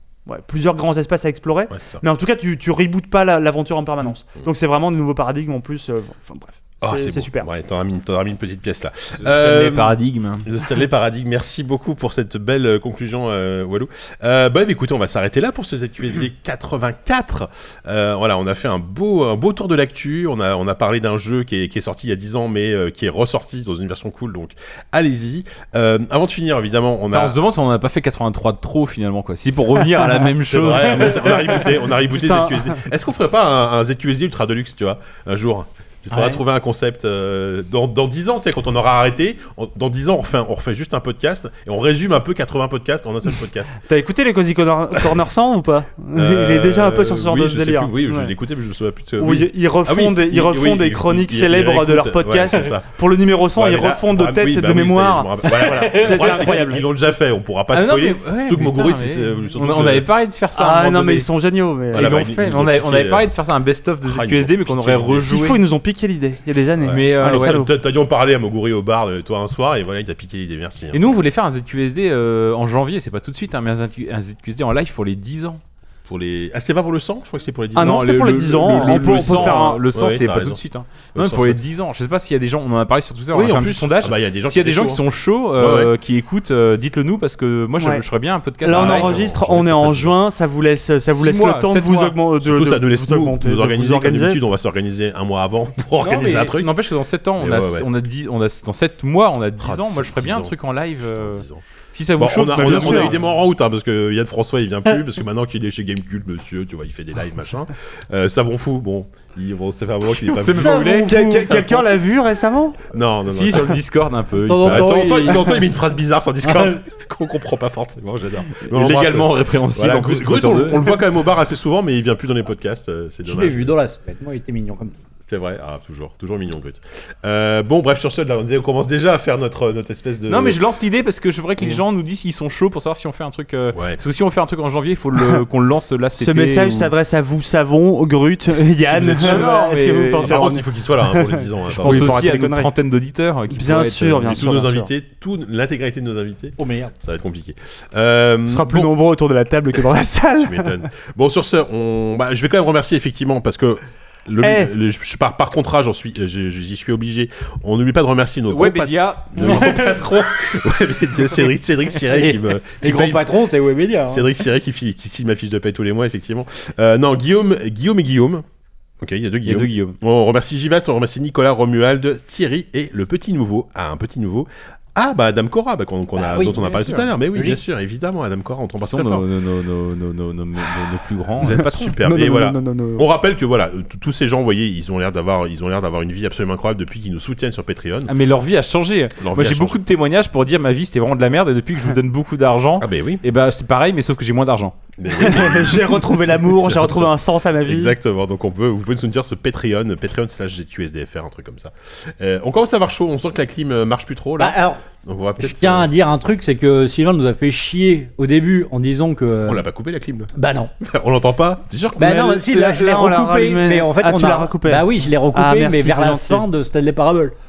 ouais, plusieurs grands espaces à explorer. Ouais, c'est ça. Mais en tout cas, tu, tu rebootes pas la- l'aventure en permanence. Donc, c'est vraiment de nouveaux paradigmes en plus. euh, enfin, bref. Mm. Ah, c'est, c'est beau. super. Ouais, t'en as, mis, t'en as mis une petite pièce là. Euh, Stanley Paradigme. The Stanley Paradigme, merci beaucoup pour cette belle euh, conclusion, euh, Walou. Euh, bah, bah, écoutez, on va s'arrêter là pour ce ZQSD 84. Euh, voilà, on a fait un beau, un beau tour de l'actu. On a, on a parlé d'un jeu qui est, qui est sorti il y a 10 ans, mais euh, qui est ressorti dans une version cool. Donc, allez-y. Euh, avant de finir, évidemment, on Putain, a. on se demande si on n'a pas fait 83 de trop finalement quoi. Si pour revenir à la même C'est chose. vrai, on a- on a rebooté, on a rebooté Putain. ZQSD. Est-ce qu'on ferait pas un, un ZQSD ultra deluxe, tu vois, un jour Il faudra Ouais. trouver un concept euh, dans, dans 10 ans, tu sais, quand on aura arrêté, on- dans 10 ans, on refait, un- on refait juste un podcast et on résume un peu 80 podcasts en un seul podcast. T'as écouté les Cozy Corner, Corner 100 ou pas Il est déjà un peu sur ce genre Euh, oui, de je sais délire. plus, oui, je Ouais. l'ai écouté, mais je me souviens plus de ce Où ils, ils refont Ah oui, des, ils oui, refont oui, des ils- chroniques ils- ils célèbres de leur réécoutent, podcast. ouais, c'est ça. Pour le numéro 100, Ouais, ils mais là- refont de ah, tête oui, et bah de oui, ça y est, je mémoire. me rappelle. Voilà. Voilà. Le C'est- problème, C'est c'est incroyable. qu'ils- Ils l'ont déjà fait, on pourra pas Ah non, spoiler. mais- ouais, Surtout que mais Moguri, putain, c'est- mais- c'est- surtout on, que on le- avait parlé de faire ça. à un moment Ah non, mais donné. ils sont géniaux. Mais... Voilà, ils l'ont bah, ils- fait. ils on, ont avait, on piqué, avait parlé euh, de faire ça un best-of de Ah, ils ZQSD, ont mais qu'on piqué aurait l'idée. S'il rejoué. faut, ils nous ont piqué l'idée il y a des années. Mais euh, Ah, Ah les ouais. ouais, salauds. t'as- T'as dû en parler à Moguri au bar, euh, toi, un soir, et voilà, il t'a piqué l'idée, merci. hein. Et nous, on voulait faire un ZQSD euh, en janvier, c'est pas tout de suite, hein, mais un ZQ- un ZQSD en live pour les 10 ans. Pour les... Ah, c'est pas pour le sang Je crois que c'est pour les 10 Ah non, c'était pour les 10 ans. On peut- on peut sang, faire un- le sang, Ouais, c'est t'as pas tout raison. de suite. hein. Le Non, mais sang, pour c'est les pas- 10 ans. Je sais pas s'il y a des gens, on en a parlé sur Twitter, on a Oui, fait un en plus, petit sondage. ah bah, il y a des gens, S'il y a des gens étaient qui chauds, hein. sont chauds, Ouais, euh, qui écoutent, euh, dites-le nous parce que moi, je, Ouais. je ferais bien un podcast. Là, en on live. enregistre, on on laisse est ça en faire. juin, ça vous laisse, ça vous Six laisse mois, le temps de sept vous mois. augmenter. Surtout, ça nous laisse vous nous, augmenter, de nous vous organiser comme organiser. d'habitude. On va s'organiser un mois avant pour Non, organiser mais un truc. N'empêche que dans 7 ans, on Mais a, ouais, ouais. on a 10, on a, dans 7 mois, on a 10 Ah, ans. Moi, c'est je ferais bien 10 un ans. truc en live. euh, Putain, 10 ans. Si ça vous Bon, chauffe, on a, bah, on a- bien on a sûr. eu des morts en route, hein, parce que Yann François, il vient plus, parce que maintenant qu'il est chez Gamecube, monsieur, tu vois, il fait des lives, machin. Euh, Savon fou, bon, il, bon, ça fait un moment qu'il est pas sait venu. même pas où il est. Quel- quel- Quelqu'un l'a vu récemment Non, non, non. Si, sur le Discord un peu. il Attends, Euh, paraît. Attends, il- attends, il... attends, il met une phrase bizarre sur Discord qu'on comprend pas forcément, j'adore. Mais on l'embrasse. Légalement répréhensible. Voilà, en cause Grut- de Grut, sur on, deux. on le voit quand même au bar assez souvent, mais il vient plus dans les podcasts, euh, c'est Je l'ai dommage. vu dans la semaine. Moi, il était mignon comme tout. C'est vrai, ah, toujours, toujours mignon, Grut. Euh, bon, bref, sur ce, là, on on commence déjà à faire notre, notre espèce de. Non mais je lance l'idée parce que je voudrais que les Mm. gens nous disent s'ils sont chauds pour savoir si on fait un truc. euh, Ouais. Parce que si on fait un truc en janvier, il faut le- qu'on le lance là cet Ce été message ou- s'adresse à vous, Savon, Grut, Yann. vous êtes sûr. Non, Est-ce que mais- vous pensez Par à contre, il faut qu'il soit là hein, pour les 10 ans. hein, Je pardon. Ah, Oui, pense faut aussi arrêter à les notre conneries. trentaine d'auditeurs. qui Bien pourraient être, sûr, euh, bien Et sûr. tous nos sûr. invités, tout- l'intégralité de nos invités, Oh merde. ça va être compliqué. Euh, On sera plus bon, nombreux autour de la table que dans la salle. tu m'étonnes. Bon, sur ce, on... bah, je vais quand même remercier effectivement parce que. Le, Eh. le- je, je- par, par contrat, j'en suis, je- je- j'y suis obligé. On n'oublie pas de remercier nos compa- Webedia, nos patrons. Webedia, Cédric, Cédric Siret qui me, Les qui grands paye- patrons, c'est Webedia. hein. Cédric Siret qui, fi- qui signe ma fiche de paie tous les mois, effectivement. Euh, non, Guillaume, Guillaume et Guillaume. Ok, il y a deux il y a Guillaume. deux Guillaume. On remercie Givast, on remercie Nicolas, Romuald, Thierry et le petit nouveau. Ah, un petit nouveau. Ah, bah Adam Cora, bah, qu'on, qu'on a, Bah oui, dont on a bien parlé sûr. tout à l'heure. Mais oui, Logique. bien sûr, évidemment, Adam Cora, on t'en Qui parle sont très fort. nos, nos, nos, nos, nos, nos, nos- nos- nos plus grands. Vous êtes pas superbe. Non, Et non, voilà. non, non, non, non. On rappelle que voilà, euh, tous- tous ces gens, vous voyez, ils ont l'air d'avoir, ils ont l'air d'avoir une vie absolument incroyable depuis qu'ils nous soutiennent sur Patreon. Ah mais leur vie a changé. Moi Leur vie a j'ai changé. beaucoup de témoignages pour dire ma vie c'était vraiment de la merde et depuis que je vous donne beaucoup d'argent, Ah ben oui, et ben c'est pareil mais sauf que j'ai moins d'argent. Mais oui, j'ai retrouvé l'amour, C'est j'ai retrouvé un sens à ma vie. exactement. Donc on peut, vous pouvez nous dire ce Patreon, Patreon slash ZQSDFR, un truc comme ça. Euh, on commence à avoir chaud, on sent que la clim euh, marche plus trop Bah, là. alors, Donc on va je peut-être. tiens euh, à dire un truc, c'est que Sylvain nous a fait chier au début en disant que. On l'a pas coupé la clim. Bah non. on l'entend pas. T'es sûr qu'on Bah Mais non, le- si, là, là, je l'ai là, on l'a recoupé. rallumé. Mais en fait, Ah, on tu a- l'as recoupé. Bah oui, je l'ai recoupé, Ah, merci, mais vers c'est la gentil. fin de Stanley Parable.